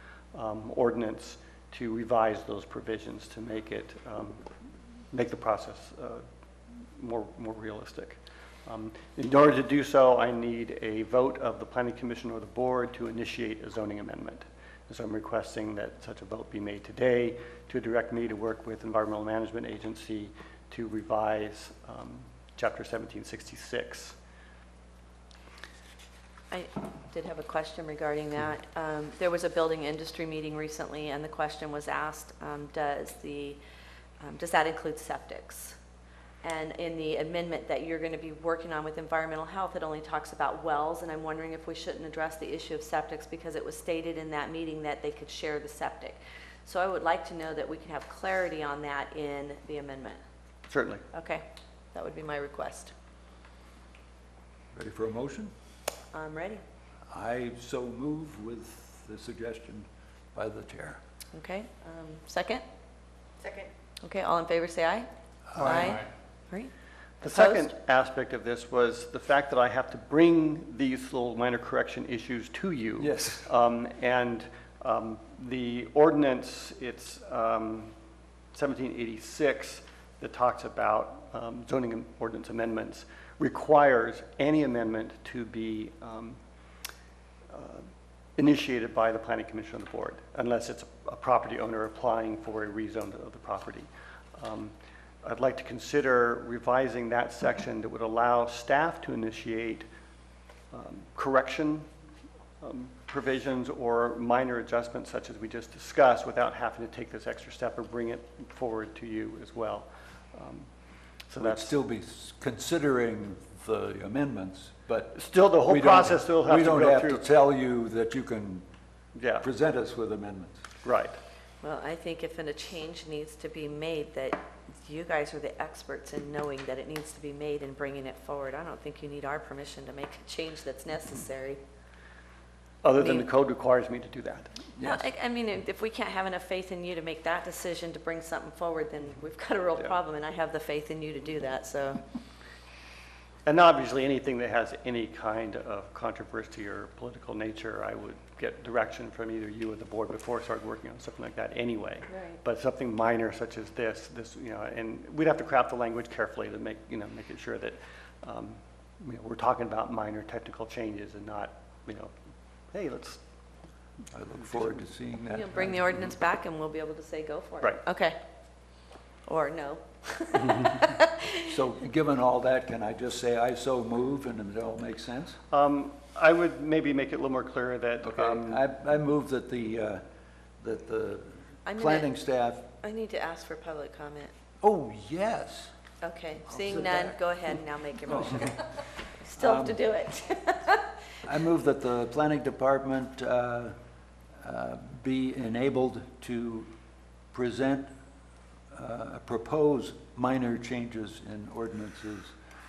um, ordinance to revise those provisions to make it, um, make the process uh, more, more realistic. Um, In order to do so, I need a vote of the planning commission or the board to initiate a zoning amendment. And so I'm requesting that such a vote be made today to direct me to work with Environmental Management Agency to revise um, Chapter 1766 I did have a question regarding that. Um, There was a building industry meeting recently, and the question was asked, um, does the, um, does that include septics? And in the amendment that you're going to be working on with environmental health, it only talks about wells, and I'm wondering if we shouldn't address the issue of septics, because it was stated in that meeting that they could share the septic. So I would like to know that we can have clarity on that in the amendment. Certainly. Okay, that would be my request. Ready for a motion? I'm ready. I so move with the suggestion by the chair. Okay, um, second? Second. Okay, all in favor, say aye. Aye. All right. The Opposed? second aspect of this was the fact that I have to bring these little minor correction issues to you. Yes. Um, And um, the ordinance, it's um, 1786, that talks about um, zoning ordinance amendments, requires any amendment to be um, uh, initiated by the planning commission of the board, unless it's a property owner applying for a rezone of the property. Um, I'd like to consider revising that section that would allow staff to initiate um, correction um, provisions or minor adjustments such as we just discussed without having to take this extra step or bring it forward to you as well. Um, So We'd that's. still be s- considering the amendments, but. Still, the whole we don't- process still has to We go don't have through. to tell you that you can Yeah, present us with amendments. right. Well, I think if a change needs to be made, that you guys are the experts in knowing that it needs to be made and bringing it forward. I don't think you need our permission to make a change that's necessary. Other than the Maybe. code requires me to do that. No, Yes. I, I mean, if we can't have enough faith in you to make that decision to bring something forward, then we've got a real Yeah. problem, and I have the faith in you to do that, so. And obviously, anything that has any kind of controversy or political nature, I would get direction from either you or the board before I started working on something like that anyway. Right. But something minor such as this, this, you know, and we'd have to craft the language carefully to make, you know, make it sure that, um, you know, we're talking about minor technical changes and not, you know, hey, let's, I look forward to seeing that. You'll bring the ordinance back, and we'll be able to say, go for it. Right. Okay. Or no. So given all that, can I just say I so move and it all makes sense? um, I would maybe make it a little more clear that, Okay, um, I, I move that the, uh, that the I'm gonna- planning staff, I need to ask for public comment. oh, yes. Okay, I'll seeing sit none, back. Oh. go ahead and now make your motion. Still have to do it. Um, I move that the planning department uh, uh, be enabled to present, uh, propose minor changes in ordinances